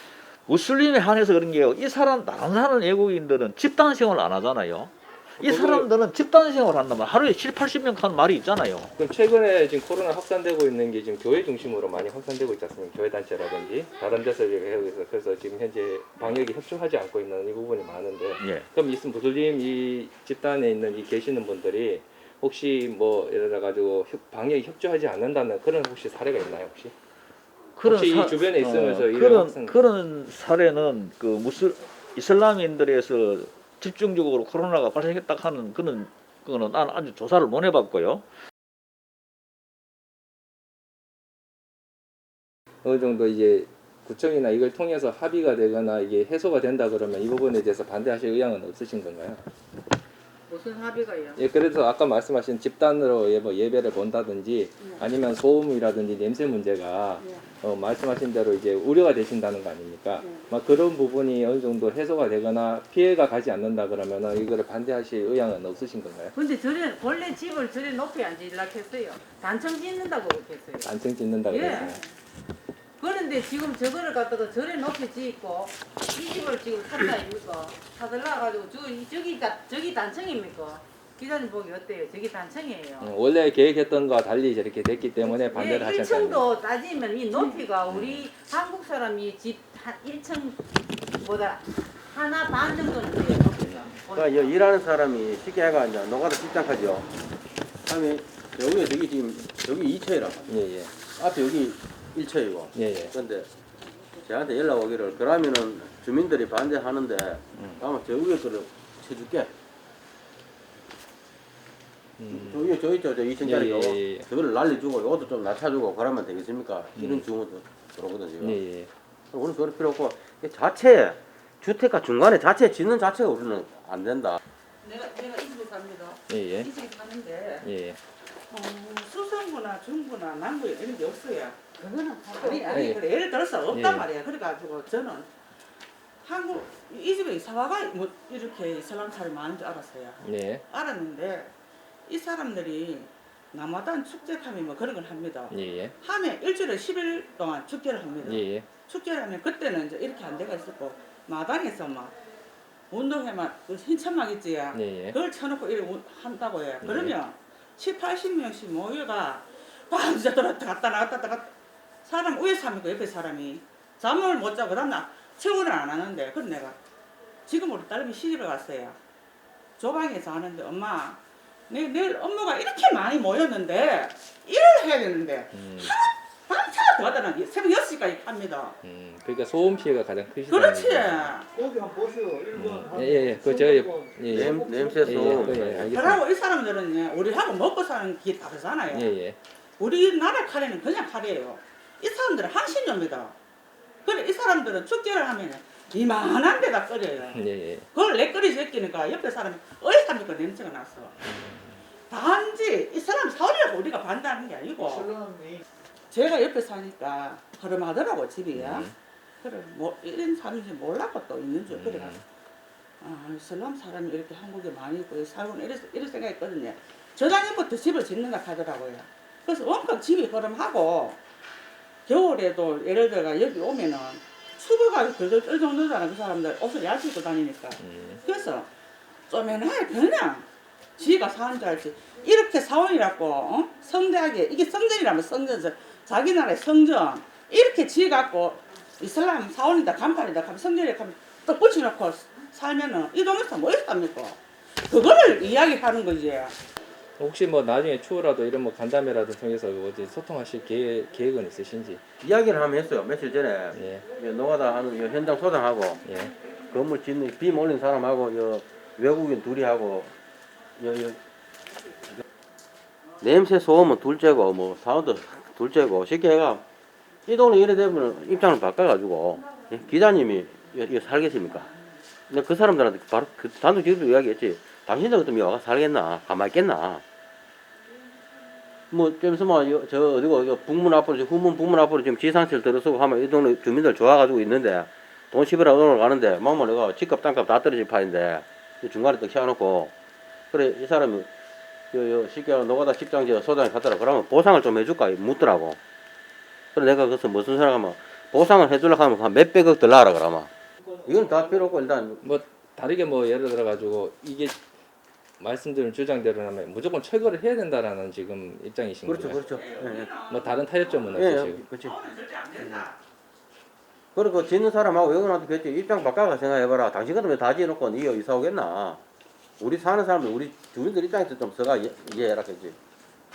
무슬림에 한해서 그런 게요. 이 사람 다른 사는 외국인들은 집단 생활 안 하잖아요. 이 사람들은 집단 생활 한다면 하루에 7, 80명 하는 말이 있잖아요. 그럼 최근에 지금 코로나 확산되고 있는 게 지금 교회 중심으로 많이 확산되고 있지 않습니까? 교회 단체라든지 다른 데서 있어서 그래서 지금 현재 방역이 협조하지 않고 있는 이 부분이 많은데 예. 그럼 이 무슬림 이 집단에 있는 이 계시는 분들이 혹시 뭐 예를 들어 가지고 방역이 협조하지 않는다는 그런 혹시 사례가 있나요 혹시? 혹시 이 주변에 있으면서 이런 그런 그런 사례는 그 무슬 이슬람인들에서 집중적으로 코로나가 발생했다 하는 그런 그거는 나는 아주 조사를 못 해봤고요. 어느 정도 이제 구청이나 이걸 통해서 합의가 되거나 이게 해소가 된다 그러면 이 부분에 대해서 반대하실 의향은 없으신 건가요? 무슨 합의가요? 예, 그래서 아까 말씀하신 집단으로 예, 뭐 예배를 본다든지 아니면 소음이라든지 냄새 문제가 어, 말씀하신 대로 이제 우려가 되신다는 거 아닙니까? 막 그런 부분이 어느 정도 해소가 되거나 피해가 가지 않는다 그러면은 이거를 반대하실 의향은 없으신 건가요? 근데 저래 원래 집을 저래 높이 안 지으려고 했어요. 단층 짓는다고 했어요. 단층 짓는다 예. 그랬어요. 그런데 지금 저거를 갖다가 저래 높이 짓고 이 집을 지금 샀다 아닙니까? 사들라 가지고 저 저기 다 저기 단층입니까? 기자님 보기 어때요? 저기 단층이에요. 어, 원래 계획했던 거와 달리 저렇게 됐기 때문에 반대를 예, 거예요. 1층도 따지면 이 높이가 우리 한국 사람이 집 한 1층보다 하나 반 정도는 돼요. 높이가. 그러니까 여- 일하는 사람이 쉽게 해가 이제 노가다 직장하죠. 다음에 여기 저기 지금 여기 2처이라 예, 예. 앞에 여기 1처이고. 예, 예. 근데 저한테 연락 오기를 그러면은 주민들이 반대하는데 아마 저 위에 거를 쳐줄게. 음. 저 위에 저 있죠 저 2층짜리가 예, 예, 예. 저거를 날려주고 이것도 좀 낮춰주고 그러면 되겠습니까? 이런 주문도 들어오거든 지금. 예, 예. 우리는 그럴 필요 없고 이 자체 주택가 중간에 자체 짓는 자체가 우리는 안 된다. 내가 내가 이 집에 삽니다. 예, 예. 이 집에 사는데 예, 예. 어, 수성구나 중구나 남구에 이런 게 없어요. 그거는 아니, 아니 예. 그래 예를 들어서 없단 예. 말이야. 그래가지고 저는 한국 이 집에 이사와가 뭐 이렇게 이슬람 사람이 많은 줄 알았어요. 예. 알았는데 이 사람들이 남아단 축제하면 뭐 그런 걸 합니다. 예, 예. 하면 일주일에 10일 동안 축제를 합니다. 예, 예. 축제를 하면 그때는 이제 이렇게 안 돼가 있었고 마당에서 막 운동회만 그 흰천막 있지 야 예, 예. 그걸 쳐놓고 이렇게 운- 한다고 해요. 네. 그러면 7, 80명씩 모여가 밤새 들었다 갔다 나갔다 갔다 사람 위에 사람이고 옆에 사람이 잠을 못 자고 다음날 체온을 안 하는데 그래 내가 지금 우리 딸내미 시집을 갔어요. 조방에 사는데 엄마 내, 내일 업무가 이렇게 많이 모였는데 일을 해야 되는데 음, 밤새가 더 하다는 새벽 6시까지 합니다. 음. 그러니까 소음 피해가 가장 크시다. 그렇지. 여기 한번 보시오. 음. 예, 예, 예. 그, 저, 예, 예. 냄, 냄새 예, 소. 예, 예, 알겠습니다. 그러고 이 사람들은 우리하고 먹고 사는 게 다르잖아요. 예, 예. 우리나라 카레는 그냥 카레예요. 이 사람들은 한신료입니다. 그래 이 사람들은 축제를 하면 이만한 데다 끓여요. 예, 예. 그걸 내 끓이 제끼니까 옆에 사람이 어이삽니까 냄새가 났어. 단지 이 사람 사오려고 우리가 반대하는 게 아니고 제가 옆에 사니까 허름하더라고 집이야. 음. 그래 뭐 이런 사람인지 몰랐고 또 있는 줄 그래. 음. 아 이슬람 사람이 이렇게 한국에 많이 있고 살고 이런 이런 생각했거든요. 저작년부터 집을 짓는다 하더라고요. 그래서 원격 집이 허름하고 겨울에도 예를 들어 여기 오면은 추위가 그저 쩔 정도잖아 그 사람들 옷을 얇게 입고 다니니까. 음. 그래서 쪼매나게 그냥 지가 사는 줄 알지. 이렇게 사원이라고 어? 성대하게 이게 성전이라면 성전 자기 나라의 성전 이렇게 지어갖고 이슬람 사원이다 간판이다 하면 성전에 가면 또 붙여놓고 살면은 이 동네에서 뭐 있습니까? 그거를 이야기하는 거지. 혹시 뭐 나중에 추후라도 이런 뭐 간담회라도 통해서 어디 소통하실 계획, 계획은 있으신지? 이야기를 한번 했어요. 며칠 전에 예, 이 노가다 하는 이 현장 소장하고 예. 건물 짓는 빔 올린 사람하고 여 외국인 둘이 하고 여, 여 냄새 소음은 둘째고 뭐 사운드 둘째고 쉽게 해가 이 동네 이래 되면 입장을 바꿔가지고 예, 기자님이 여기 살겠습니까? 근데 그 사람들한테 바로 그 단도직입적으로 이야기했지. 당신들 같으면 와가 살겠나? 가만히 있겠나? 뭐 좀 있으면 여- 저 어디고 여 북문 앞으로 후문 북문 앞으로 지금 지상철 들어서고 하면 이 동네 주민들 좋아가지고 있는데 돈 10이라 오늘 가는데 막말 내가 집값 땅값 다 떨어질 판인데 이 중간에 또 세워놓고 그래 이 사람이 요, 요 쉽게 말하면 노가다 직장지 소장에 갔더라 그러면 보상을 좀 해줄까 묻더라고 그래 내가 그래서 무슨 생각하면 보상을 해주려고 하면 한 몇백억 들라라 그러면 이건 다 필요 없고 일단 뭐 다르게 뭐 예를 들어 가지고 이게 말씀드린 주장대로라면 무조건 철거를 해야 된다라는 지금 입장이신 그렇죠 거예요. 그렇죠 예, 예. 뭐 다른 타협점은 예, 없으시고. 예, 그렇지. 그리고 짓는 사람하고 외국인한테 그랬지 입장 바꿔가 생각해봐라. 당신 같으면 왜다 지어놓고 니 이사 오겠나? 우리 사는 사람들, 우리 주민들 입장에서 좀 서가 이해- 이해해라 했지.